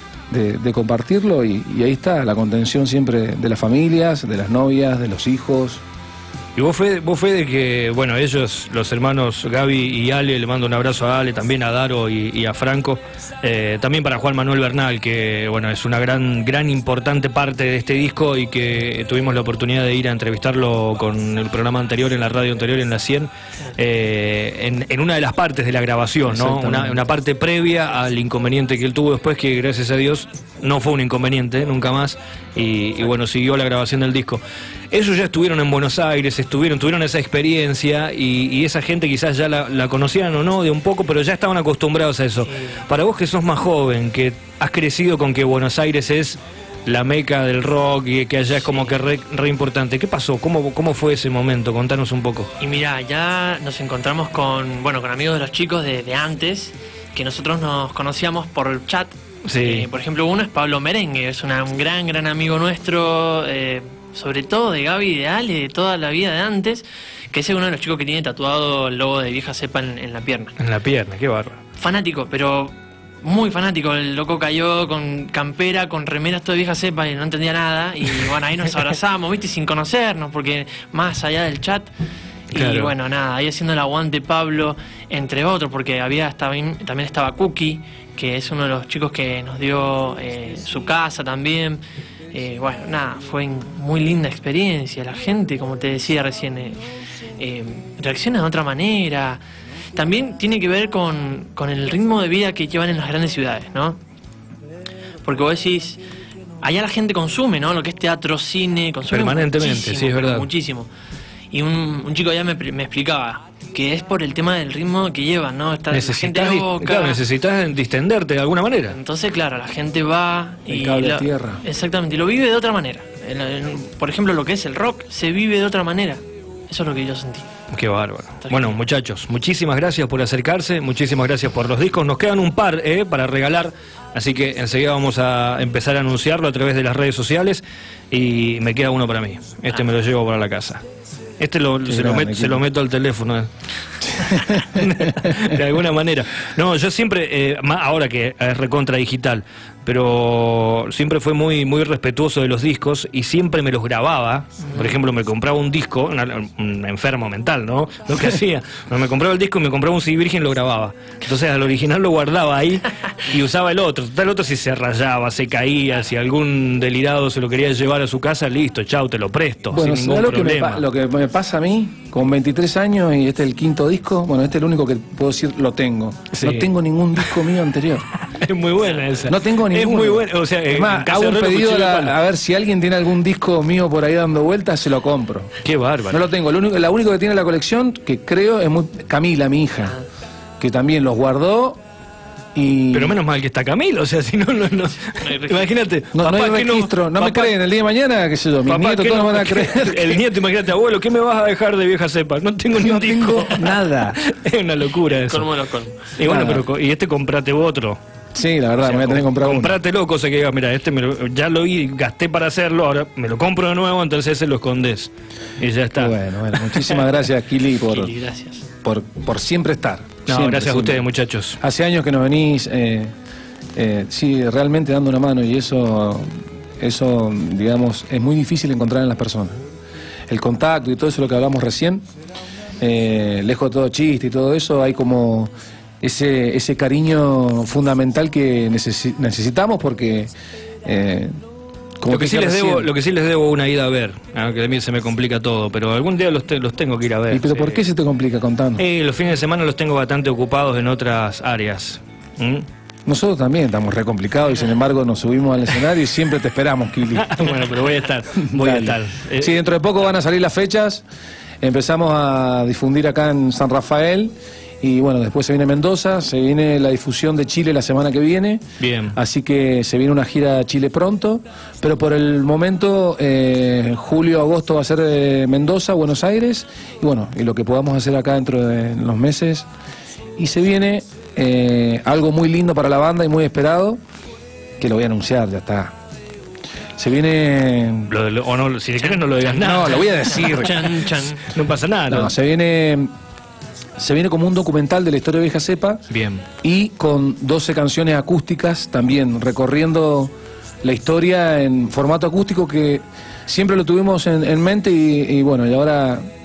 de, compartirlo y, y, ahí está la contención siempre de las familias, de las novias, de los hijos, y vos fue, vos fue de que, bueno, ellos, los hermanos Gaby y Ale, le mando un abrazo a Ale, también a Daro y, a Franco, eh, también para Juan Manuel Bernal, que, bueno, es una gran, gran importante parte de este disco y que tuvimos la oportunidad de ir a entrevistarlo con el programa anterior, en la radio anterior, en la 100, eh, en, una de las partes de la grabación, ¿no? Una, parte previa al inconveniente que él tuvo después, que gracias a Dios no fue un inconveniente, nunca más, y, y bueno, siguió la grabación del disco. ellos ya estuvieron en Buenos Aires, estuvieron, tuvieron esa experiencia y, y esa gente quizás ya la, la conocían o no de un poco, pero ya estaban acostumbrados a eso. Para vos que sos más joven, que has crecido con que Buenos Aires es la meca del rock y que allá es como que re, re importante. ¿Qué pasó? ¿Cómo, ¿Cómo fue ese momento? Contanos un poco. Y mira, ya nos encontramos con, bueno, con amigos de los chicos de, de antes, que nosotros nos conocíamos por el chat. Sí. Eh, por ejemplo, uno es Pablo Merengue, es una- un gran, gran amigo nuestro, eh, sobre todo de Gaby y de Ale, de toda la vida de antes, que es uno de los chicos que tiene tatuado el logo de vieja cepa en, en la pierna. En la pierna, qué bárbaro. Fanático, pero muy fanático. El loco cayó con campera, con remeras toda vieja cepa y no entendía nada. Y bueno, ahí nos abrazamos, viste, sin conocernos, porque más allá del chat. Y bueno, nada, ahí haciendo el aguante Pablo, entre otros, porque había también, también estaba Cookie, que es uno de los chicos que nos dio eh, su casa también. Eh, bueno, nada, fue muy linda experiencia. La gente, como te decía recién, eh, eh, reacciona de otra manera. También tiene que ver con, con el ritmo de vida que llevan en las grandes ciudades, ¿no? Porque vos decís, allá la gente consume, ¿no? Lo que es teatro, cine, consume Permanentemente, sí, es verdad. Muchísimo. Y un, un chico allá me, me explicaba que es por el tema del ritmo que llevan, ¿no? Está la gente Necesitas, loca. claro, necesitas distenderte de alguna manera. Entonces, claro, la gente va El y. cable a la- tierra. Exactamente, y lo vive de otra manera. En- en- por ejemplo, lo que es el rock se vive de otra manera. Eso es lo que yo sentí. Qué bárbaro. Bueno, muchachos, muchísimas gracias por acercarse, muchísimas gracias por los discos. Nos quedan un par eh, para regalar, así que enseguida vamos a empezar a anunciarlo a través de las redes sociales y me queda uno para mí. Este me lo llevo para la casa. Este lo- se, lo met- se lo meto al teléfono. eh. de alguna manera. No, yo siempre, eh, ahora que es recontra digital, pero siempre fue muy, muy respetuoso de los discos y siempre me los grababa. Por ejemplo, me compraba un disco, un enfermo mental, ¿no? Lo que hacía. No, me compraba el disco y me compraba un CD virgen y lo grababa. Entonces al original lo guardaba ahí y usaba el otro. Total, el otro si se rayaba, se caía, si algún delirado se lo quería llevar a su casa, listo, chau, te lo presto. Bueno, sin ningún ¿sabes lo que, me, problema. pa- lo que me pasa a mí con 23 años y este es el quinto disco? Bueno, este es el único que puedo decir lo tengo. Sí. No tengo ningún disco mío anterior. Es muy buena esa. No tengo ninguno. Es muy buena. O sea, Es en más, casa hago un pedido a, la- a ver si alguien tiene algún disco mío por ahí dando vueltas, se lo compro. Qué bárbaro. No lo tengo. Lo único, la único que tiene la colección, que creo, es muy Camila, mi hija, que también los guardó y... Pero menos mal que está Camilo, o sea, si no, no, no. Imagínate, no, no hay registro, no, me papá- creen el día de mañana, qué sé yo, mis papá nietos todos no- van a creer. El nieto, imagínate, abuelo, ¿qué me vas a dejar de vieja cepa? No tengo ni No un disco. nada. es una locura eso. Los colmos. Y bueno, Nada. pero co- y este comprate otro. Sí, la verdad, me voy a tener que comprar uno. Comprátelo, cosa que digas, mira, este me lo- ya lo vi, gasté para hacerlo, ahora me lo compro de nuevo, entonces ese lo escondes. Y ya está. Bueno, bueno, muchísimas gracias, Kili, por, Kili, gracias. por, por siempre estar. No, Siempre, gracias a ustedes, muchachos. Hace años que nos venís, eh, eh, sí, realmente dando una mano y eso, eso, digamos, es muy difícil encontrar en las personas. El contacto y todo eso lo que hablamos recién, eh, lejos de todo chiste y todo eso, hay como ese, ese cariño fundamental que necesi- necesitamos porque... eh, como Lo que, sí les debo, lo que sí les debo una ida a ver, aunque a mí se me complica todo, pero algún día los, te- los tengo que ir a ver. ¿Y pero por qué se te complica contando? Eh, los fines de semana los tengo bastante ocupados en otras áreas. ¿Mm? Nosotros también estamos re complicados y sin embargo nos subimos al escenario y siempre te esperamos, Kili. bueno, pero voy a estar, voy a estar. Eh, Sí, dentro de poco van a salir las fechas. Empezamos a difundir acá en San Rafael. Y bueno, después se viene Mendoza, se viene la difusión de Chile la semana que viene. Bien. Así que se viene una gira a Chile pronto. Pero por el momento, eh, julio, agosto va a ser eh, Mendoza, Buenos Aires. Y bueno, y lo que podamos hacer acá dentro de los meses. Y se viene eh, algo muy lindo para la banda y muy esperado, que lo voy a anunciar, ya está. Se viene lo- lo- o no, si quieres no lo digas nada. no, lo voy a decir. Chan, chan. No pasa nada. No, ¿no? se viene se viene como un documental de la historia de Vieja Cepa Bien. y con 12 canciones acústicas también recorriendo la historia en formato acústico que siempre lo tuvimos en, en mente y, y bueno, y ahora